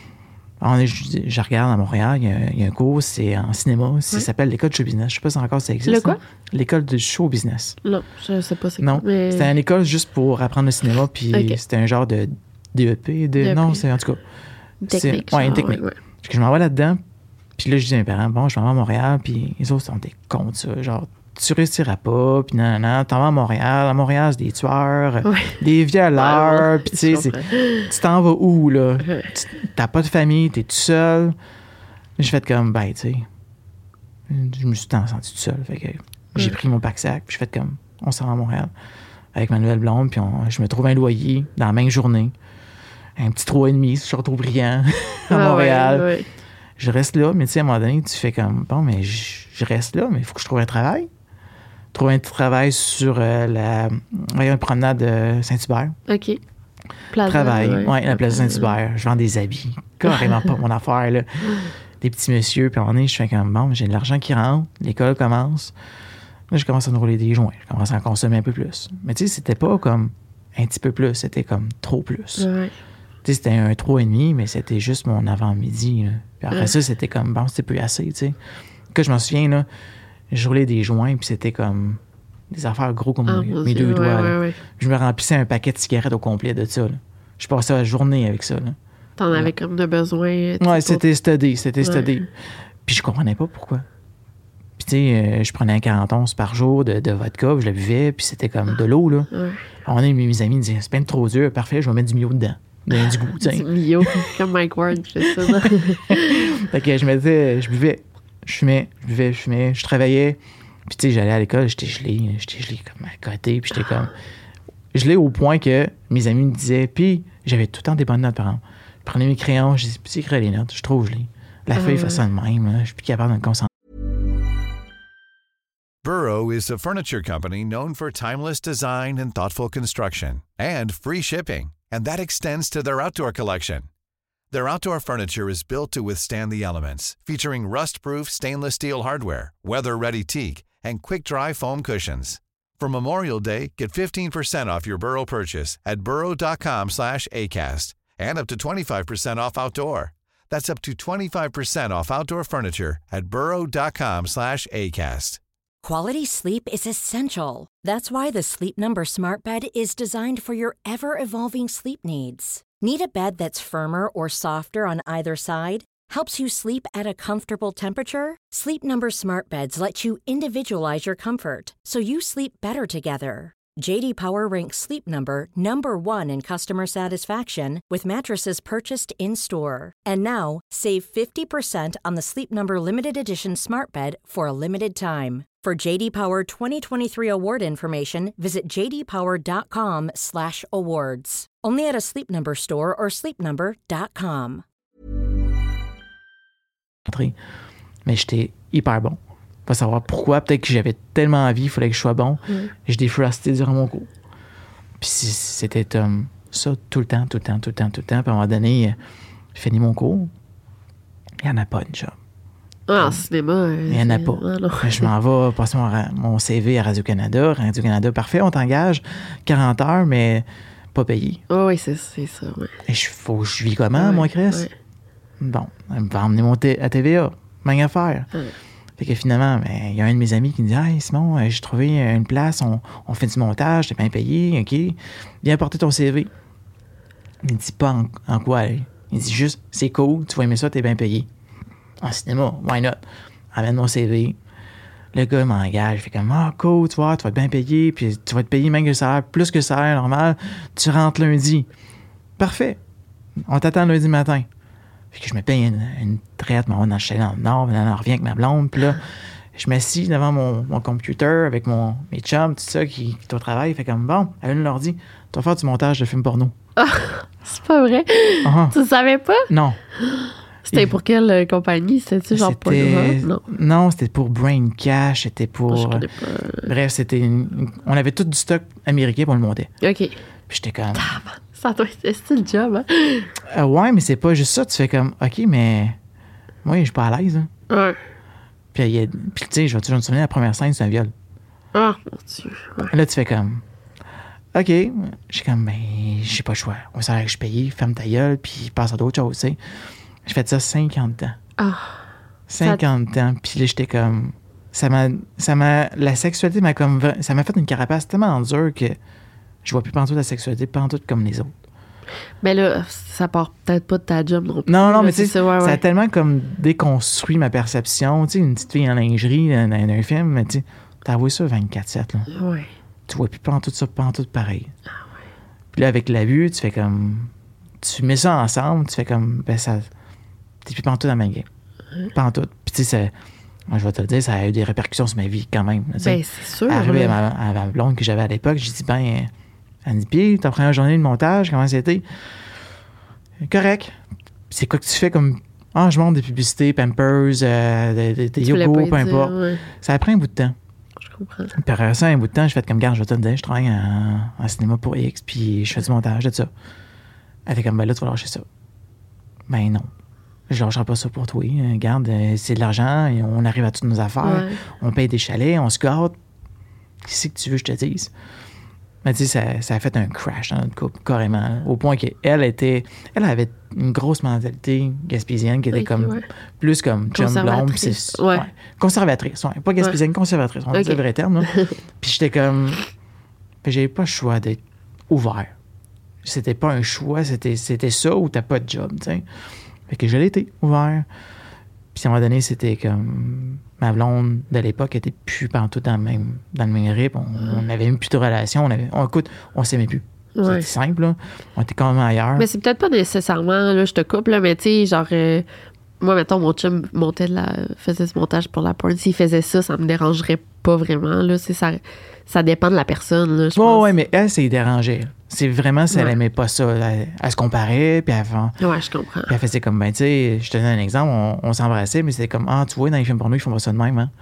Alors, est- je, je regarde à Montréal, il y, a, il y a un cours, c'est en cinéma, ça Oui. s'appelle l'école de show business. Je sais pas si encore ça existe. Le quoi? L'école de show business. Non, je sais pas c'est Non. Mais... c'était une école juste pour apprendre le cinéma, puis c'était un genre de DEP. De, DEP. Non, c'est en tout cas. technique. c'est- ouais, une technique. ouais, ouais. Fait que je m'en vais là-dedans. Puis là, je dis à mes parents, bon, je m'en vais à Montréal. Puis les autres sont des cons ça. Genre, tu réussiras pas. Puis non, non, t'en vas à Montréal. À Montréal, c'est des tueurs, Ouais. des violeurs. Ouais, Puis tu t'en vas où, là? T'as pas de famille, t'es tout seul. J'ai fait comme, ben, tu sais. Je me suis tant senti tout seul. Fait que j'ai Ouais. pris mon pack-sac. Puis j'ai fait comme, on s'en va à Montréal. avec ma nouvelle blonde, puis on- je me trouve un loyer dans la même journée. Un petit 3,5 sur Châteaubriand, à Ah ouais, Montréal. ouais. Je reste là, mais tu sais, à un moment donné, tu fais comme, bon, mais je, je reste là, mais il faut que je trouve un travail. Trouver un petit travail sur euh, la voyons, promenade de Saint-Hubert. OK. Plaza, Travail, ouais. ouais, la place Saint-Hubert. Je vends des habits. Carrément pas mon affaire, là. Des petits messieurs, puis moment donné, je fais comme, bon, j'ai de l'argent qui rentre, l'école commence. Là, je commence à me rouler des joints. Je commence à en consommer un peu plus. Mais tu sais, c'était pas comme un petit peu plus, c'était comme trop plus. Ouais. Tu sais, c'était un 3,5, mais c'était juste mon avant-midi. Puis après Ouais. ça, c'était comme, bon, c'était plus assez, tu sais. Que je m'en souviens, là, je roulais des joints, puis c'était comme des affaires gros comme Ah, mes, deux ouais, doigts. là. ouais, ouais. Je me remplissais un paquet de cigarettes au complet de ça. là. Je passais la journée avec ça. T'en avais comme de besoin. euh, Ouais, c'était studé, c'était studé. Puis je comprenais pas pourquoi. Puis tu sais, euh, je prenais un 40 onces par jour de, de vodka, puis je le buvais, puis c'était comme de l'eau, là. Ouais. À un moment donné, mes amis me disaient, c'est bien trop dur, parfait, je vais mettre du mio dedans. Donner du goût, tu sais. Du Mio, comme Mike Ward, je fais ça. Fait que je me disais, je buvais, je fumais, je buvais, je fumais, je travaillais. Puis tu sais, j'allais à l'école, j'étais gelé, j'étais gelé comme à côté, puis j'étais comme... Gelé au point que mes amis me disaient, puis j'avais tout le temps des bonnes notes, par exemple. Je prenais mes crayons, je disais, puis écrire les notes, je suis trop gelé. La Ah feuille fait ouais. ça de même, là, je suis plus capable de me concentrer. Burrow is a furniture company known for timeless design and thoughtful construction and free shipping, and that extends to their outdoor collection. Their outdoor furniture is built to withstand the elements, featuring rust-proof stainless steel hardware, weather-ready teak, and quick-dry foam cushions. For Memorial Day, get 15% off your Burrow purchase at burrow.com slash ACAST and up to 25% off outdoor. That's up to 25% off outdoor furniture at burrow.com slash ACAST. Quality sleep is essential. That's why the Sleep Number Smart Bed is designed for your ever evolving sleep needs. Need a bed that's firmer or softer on either side? Helps you sleep at a comfortable temperature? Sleep Number Smart Beds let you individualize your comfort so you sleep better together. JD Power ranks Sleep Number number 1 in customer satisfaction with mattresses purchased in-store. And now, save 50% on the Sleep Number limited edition Smart Bed for a limited time. For JD Power 2023 award information, visit jdpower.com/awards. Only at a Sleep Number store or sleepnumber.com. Mais j'étais hyper bon. Pas savoir pourquoi, peut-être que j'avais tellement envie, il fallait que je sois bon. Je défrostais durant mon cours. Puis c'était comme ça tout le temps, tout le temps, tout le temps, tout le temps. Puis à un moment donné, euh, je finis mon cours. Il n'y en a pas de job. Ah, en cinéma. euh, Il n'y en a pas. ah, non. Je m'en vais passer mon, mon CV à Radio-Canada. Radio-Canada, parfait, on t'engage 40 heures, mais pas payé. Ah oui, c'est ça, ouais. Et je, faut, je vis comment, Ouais, moi, Chris? ouais. Bon, elle va emmener mon T- à TVA. Même affaire. Fait que finalement, ben, il y a un de mes amis qui me dit Hey Simon, euh, j'ai trouvé une place, on, on fait du montage, t'es bien payé, OK. Viens apporter ton CV. Il dit pas en, en quoi aller. Il dit juste c'est cool, tu vas aimer ça, t'es bien payé. En cinéma, why not? Amène mon CV. Le gars m'engage, il fait comme Ah, cool, tu vois, tu vas être bien payé, puis tu vas te payer même que le salaire, plus que le salaire normal. Tu rentres lundi. Parfait. On t'attend lundi matin. Fait que je me paye une, une traite, m'en vais dans, le nord, on revient avec ma blonde, puis là, je m'assis devant mon, mon computer avec mon, mes chums, tout ça, qui, qui est au travail. Fait comme, bon, allume l'ordi, tu vas faire du montage de films porno. C'est pas vrai. Ah, Tu savais pas? non. C'était pour quelle euh, compagnie? C'était-tu genre pas C'était- Non. Non, c'était pour Brain Cash, c'était pour. Je connais pas. Bref, c'était. une- On avait tout du stock américain pour le monter. OK. Puis j'étais comme. Ça doit être c'est le job, hein? Ah ouais, mais c'est pas juste ça. Tu fais comme, OK, mais. Moi, je suis pas à l'aise. hein. Ouais. Puis, il y a- puis tu sais, je vais toujours me souvenir, la première scène, c'est un viol. Ah, mon Dieu. Ouais. Là, tu fais comme. OK. J'ai comme, ben, j'ai pas le choix. Au salaire que je payé, ferme ta gueule, puis passe à d'autres choses, tu sais. J'ai fait ça 50 ans. Ah. 50 ans. Puis là, j'étais comme. Ça m'a. Ça m'a. La sexualité m'a comme. Ça m'a fait une carapace tellement dure que je vois plus pantoute la sexualité, pantoute comme les autres. Mais là, ça part peut-être pas de ta job non plus. Non, non, mais tu sais, c'est ça, ouais, ça a ouais. tellement comme déconstruit ma perception. Tu sais, une petite fille en lingerie dans, dans un film, mais tu sais, t'as vu ça 24-7, là. Ouais. tu vois plus pantoute ça, pantoute pareil. Puis là, avec la vue, tu fais comme. Tu mets ça ensemble, tu fais comme. Ben, ça. T'es plus pantoute dans ma game. Pantoute. Puis tu sais, moi, je vais te le dire, ça a eu des répercussions sur ma vie quand même. Ben, c'est sûr. Arrivé à ma, à ma blonde que j'avais à l'époque, j'ai dit, ben, elle me dit, puis, ta première journée de montage, comment c'était? Correct. C'est quoi que tu fais comme. Ah, je monte des publicités, Pampers, euh, des, des, des Tu voulais Yoko, pas y peu importe. ouais, Ça a pris un bout de temps. je comprends. Puis après ça, un bout de temps, j'ai fait comme, garde, je vais te le dire, je travaille en, en cinéma pour X, puis je fais du montage de ça. Elle était comme, ben là, tu vas lâcher ça. Ben non. Je lâcherai pas ça pour toi. hein. Regarde, euh, c'est de l'argent, et on arrive à toutes nos affaires, Ouais. on paye des chalets, on se gâte. Qu'est-ce que tu veux que je te dise? Mais tu sais, ça, ça a fait un crash dans notre couple, carrément. là, au point qu'elle était. Elle avait une grosse mentalité gaspésienne qui était comme. ouais. Plus comme chum blonde. c'est- ouais. Conservatrice. Pas gaspésienne, conservatrice. On Ok. dit le vrai terme. Puis j'étais comme. Puis j'avais pas le choix d'être ouvert. C'était pas un choix, c'était, c'était ça ou t'as pas de job, tu sais. Fait que je l'ai été, ouvert. Puis à un moment donné, c'était comme. Ma blonde de l'époque était plus partout dans le même, dans le même rythme. On, on avait même plus de relation. On avait, on, écoute, on s'aimait plus. Ouais. C'était simple, là. On était quand même ailleurs. Mais c'est peut-être pas nécessairement, là, je te coupe, là, mais tu sais, genre, euh, moi, mettons, mon chum montait de la, faisait ce montage pour la porn. S'il faisait ça, ça me dérangerait pas vraiment, là. Ça, ça dépend de la personne, là, Ouais, ouais, mais elle, c'est dérangeait. C'est vraiment si elle aimait pas ça. Elle, elle se comparait, puis avant. Ouais, je comprends. Puis elle faisait comme, ben, tu sais, je te donne un exemple, on, on s'embrassait, mais c'était comme, ah, tu vois, dans les films porno, ils font pas ça de même, hein.